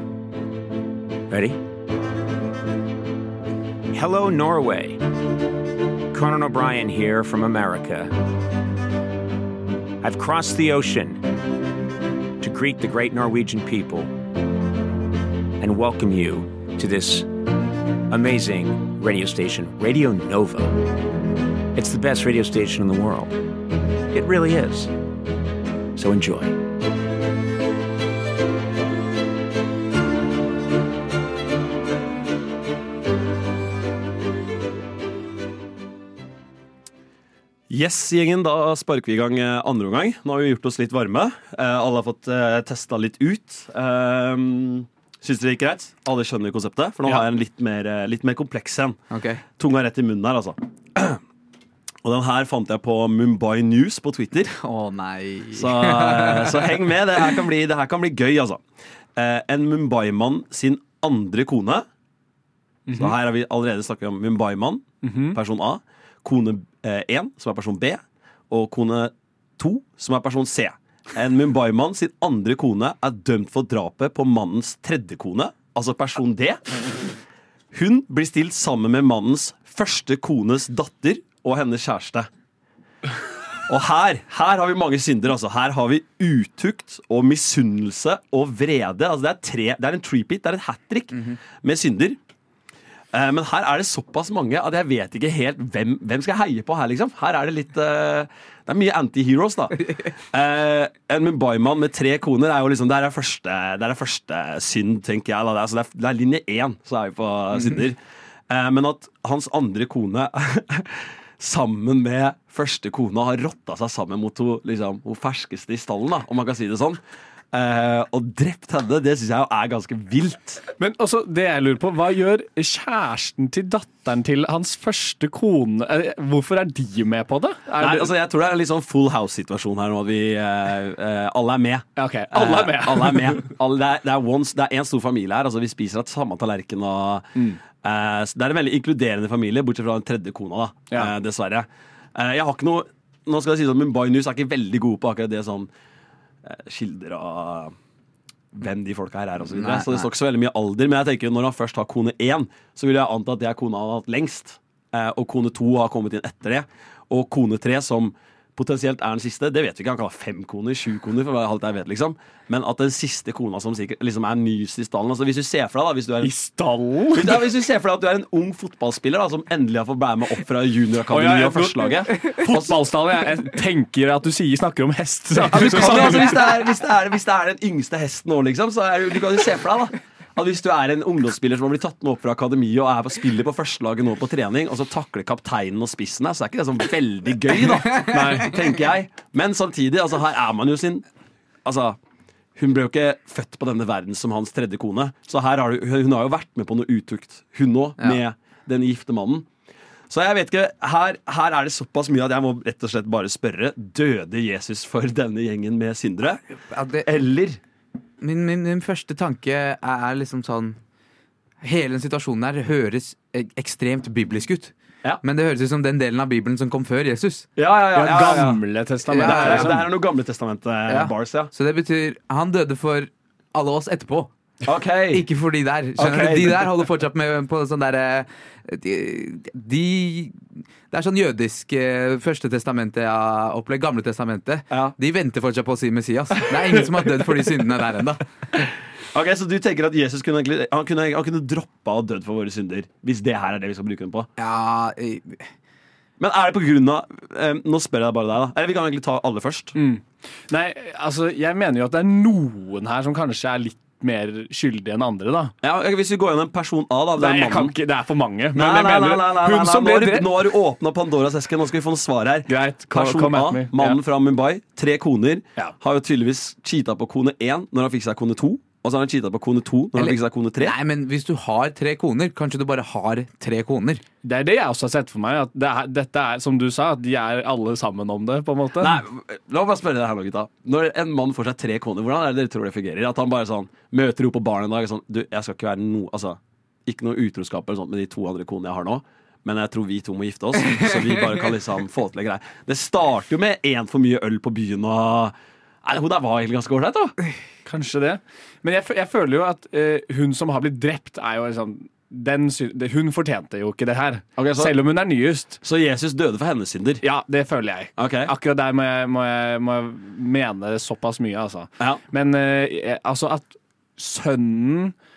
Ready? Hello, Norway. Conan O'Brien here from America. I've crossed the ocean to greet the great Norwegian people and welcome you to this amazing radio station, Radio Nova. It's the best radio station in the world. It really is. So enjoy. Yes, gjengen, da sparker vi i gang eh, andre omgang. Nå har vi gjort oss litt varme. Eh, alle har fått uh, testa litt ut. Syns dere det gikk greit? Alle skjønner konseptet? For nå Ja. har jeg en litt mer, eh, litt mer kompleks en. Okay. Tunga rett i munnen her, altså. Og den her fant jeg på Mumbai News på Twitter. Å nei. Så, eh, så heng med. Det her kan bli, det her kan bli gøy, altså. Eh, en Mumbai-mann sin andre kone. Så her har vi allerede snakket om Mumbai-mann, person A. Kone 1, som er person B. Og kone 2, som er person C. En Mumbai-mann sin andre kone er dømt for drapet på mannens tredje kone, altså person D. Hun blir stilt sammen med mannens første kones datter og hennes kjæreste. Og her, her har vi mange synder. Altså. Her har vi utukt og misunnelse og vrede. Altså, det, er tre, det er en trepeat, det er en hat trick med synder. Eh, men her er det såpass mange at jeg vet ikke helt hvem, hvem skal jeg heie på her. liksom Her er det litt uh, Det er mye anti-heroes, da. Uh, en Mumbai-mann med tre koner er jo liksom Det er første, det er første synd, tenker jeg. Det, er, altså, det, er, det er linje én, så er vi på synder. Uh, men at hans andre kone sammen med første kone har rotta seg sammen mot hun, liksom, hun ferskeste i stallen, da, om man kan si det sånn. Eh, og drept henne, det syns jeg er ganske vilt. Men også, det jeg lurer på, hva gjør kjæresten til datteren til hans første kone eh, Hvorfor er de med på det? Er Nei, altså Jeg tror det er en litt sånn full house-situasjon her nå. Vi uh, alle er med. Ja, ok, alle er med. Uh, alle er med. Alle, det, er, det, er once, det er en stor familie her. Altså Vi spiser av samme tallerken. Og, Mm. uh, det er en veldig inkluderende familie, bortsett fra den tredje kona. da Ja. Dessverre. Jeg har ikke noe Nå skal jeg si at Mumbai News er ikke veldig gode på akkurat det sånn eh, kilder av hvem de folka her er, og så videre. Nei, Så det står ikke så veldig mye alder. Men jeg tenker når han først har kone én, så vil jeg anta at det er kona han har hatt lengst. Eh, og kone to har kommet inn etter det. Og kone tre, som potensielt er den siste, det vet vi ikke. Han kan ha fem koner, sju koner, for alt jeg vet, liksom. Men at den siste kona som sikkert liksom er nyest i stallen altså Hvis du ser for deg, da hvis du er I stallen? hvis, ja, hvis du ser for deg at du er en ung fotballspiller da, som endelig har fått være med opp fra juniorakademiet Å, ja, ja, og førstelaget Fotballstallen. Jeg, jeg tenker at du sier, snakker om hest. ja, kan, altså, hvis, det er, hvis, det er, hvis det er den yngste hesten nå, liksom, så er, du kan jo se for deg da at hvis du er en ungdomsspiller som har blitt tatt med opp fra akademiet og er på spiller på førstelaget nå på trening, og så takler kapteinen og spissen her, så er ikke det sånn veldig gøy, da. Nei, tenker jeg. Men samtidig, altså, her er man jo sin Altså, hun ble jo ikke født på denne verden som hans tredje kone, så her har du, hun har jo vært med på noe utukt, hun òg, Ja. med den gifte mannen. Så jeg vet ikke, her, her er det såpass mye at jeg må rett og slett bare spørre Døde Jesus for denne gjengen med syndere? Eller min, min, min første tanke er liksom sånn Hele den situasjonen her høres ekstremt biblisk ut. Ja. Men det høres ut som den delen av Bibelen som kom før Jesus. Ja, ja, ja, Ja. Gamle Det testamentet. liksom. det her er noe Gamle testament-bars, ja. Så det betyr han døde for alle oss etterpå. Ok. Ikke for de der. Skjønner Ok. du? De der holder fortsatt med på sånn derre de, de Det er sånn jødisk eh, Første testamentet-opplegg, Gamle testamentet. Ja. De venter fortsatt på å si Messias. Det er ingen som har dødd for de syndene der ennå. Ok, Så du tenker at Jesus kunne, egentlig- han kunne, han kunne droppa å dødd for våre synder? Hvis det her er det vi skal bruke den på? Ja, jeg... Men er det på grunn av eh, Nå spør jeg bare deg, da. Eller vi kan egentlig ta alle først. Nei, altså, jeg mener jo at det er noen her som kanskje er litt mer skyldige enn andre, da. Ja, Hvis vi går gjennom person A, da. Det Nei, er kan ikke, det er for mange. Men Nei, nei, nei, nei, nei, nei, hun som ble drept nå har du åpna Pandoras eske. Nå skal vi få noe svar her. Greit, kom, Person kom A, me. mannen Ja. fra Mumbai, tre koner, Ja. har jo tydeligvis cheata på kone én når han fikk seg kone to. Og så har han cheata på kone to når han Eller- fikk seg kone tre. Nei, men hvis du har tre koner, kanskje du bare har tre koner. Det er det jeg også har sett for meg. At det er, dette er, som du sa, at de er alle sammen om det, på en måte. Nei, La meg bare spørre deg her nå, gutta. Når en mann får seg tre koner, hvordan er det dere tror det fungerer? At han bare sånn møter henne på baren en dag og sånn Du, jeg skal ikke være noe Altså, ikke noe utroskap eller sånt med de to andre konene jeg har nå. Men jeg tror vi to må gifte oss, så vi bare kan liksom få til en greie. Det starter jo med én for mye øl på byen og Nei, Hun der var egentlig ganske ålreit, da. Kanskje det. Men jeg, jeg føler jo at eh, hun som har blitt drept, er jo liksom den, sy- det- Hun fortjente jo ikke det her. Ok, så- Selv om hun er nyest. Så Jesus døde for hennes synder. Ja, det føler jeg. Ok. Akkurat der må jeg, må jeg, må jeg mene såpass mye, altså. Ja. Men eh, jeg- altså at sønnen